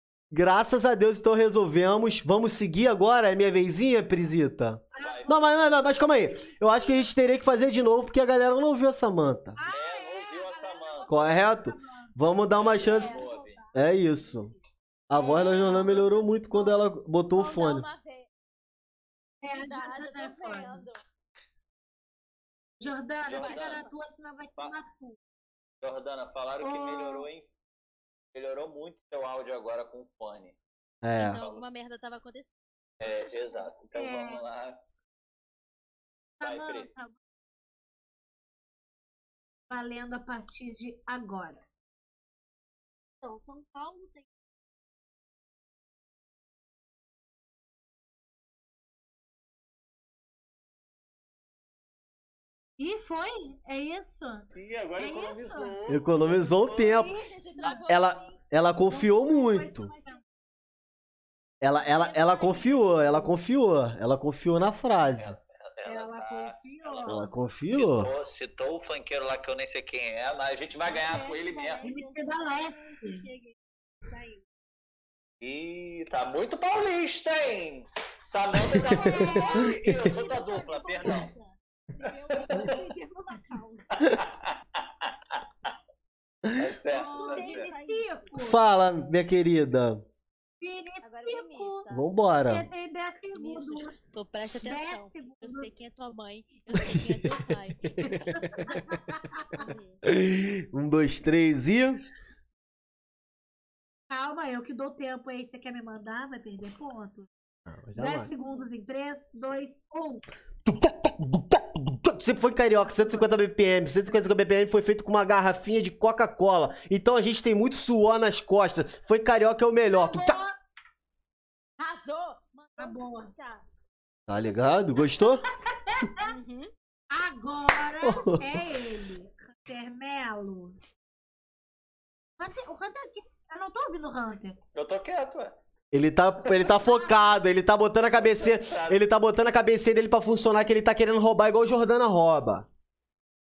Graças a Deus, então resolvemos. Vamos seguir agora? É minha vezinha, Prisita? Não, mas, não, mas calma aí. Eu acho que a gente teria que fazer de novo, porque a galera não ouviu a Samanta. É, não ouviu a Samantha. Correto? Vamos dar uma chance. Vini. É isso. A voz da Jordana melhorou muito quando ela botou o fone. É, a Verdade, Jordana é eu tô foda. vendo. Jordana, vai Jordana. dar a tua, senão vai tomar tu. Jordana, falaram que Oh. melhorou, hein? Melhorou muito seu áudio agora com o fone. É. Então alguma merda tava acontecendo. É, exato. Então É. vamos lá. Vai, Pri. Samanta. Valendo a partir de agora. Então, São Paulo tem E foi? É isso? Ih, agora É economizou. Economizou um tempo. Ela, ela confiou muito. Ela, ela, ela confiou, ela confiou. Ela confiou na frase. Ela tá- confiou. Ela confiou. Citou, citou o funkeiro lá que eu nem sei quem é, mas a gente vai ganhar com ele mesmo. MC da Leste. Saiu. Ih, tá muito paulista, hein? Samanta tá muito paulista. Ih, eu sou da dupla, perdão. Na causa. Tá certo, tá certo. Vinicico. Fala, minha querida. Agora eu Vambora. 10. Tô, preste 10 atenção. Eu sei quem é tua mãe, eu sei quem é teu pai. Um, dois, três e. Calma, eu que dou tempo aí. Você quer me mandar? Vai perder ponto. Já 10 vai. segundos em um. 3, 2, 1. Sempre foi carioca, 150 BPM. 150 BPM foi feito com uma garrafinha de Coca-Cola. Então a gente tem muito suor nas costas. Foi carioca é o melhor. Tu tá... Arrasou! Tá bom. Tchau. tá ligado? Gostou? Uhum. Agora é ele. Hunter Melo. Hunter, o Hunter aqui. Eu não tô ouvindo o Hunter. Eu tô quieto, ué. Ele tá, ele tá focado, ele tá botando a cabeça. Ele tá botando a cabeça dele pra funcionar, que ele tá querendo roubar igual o Jordana rouba.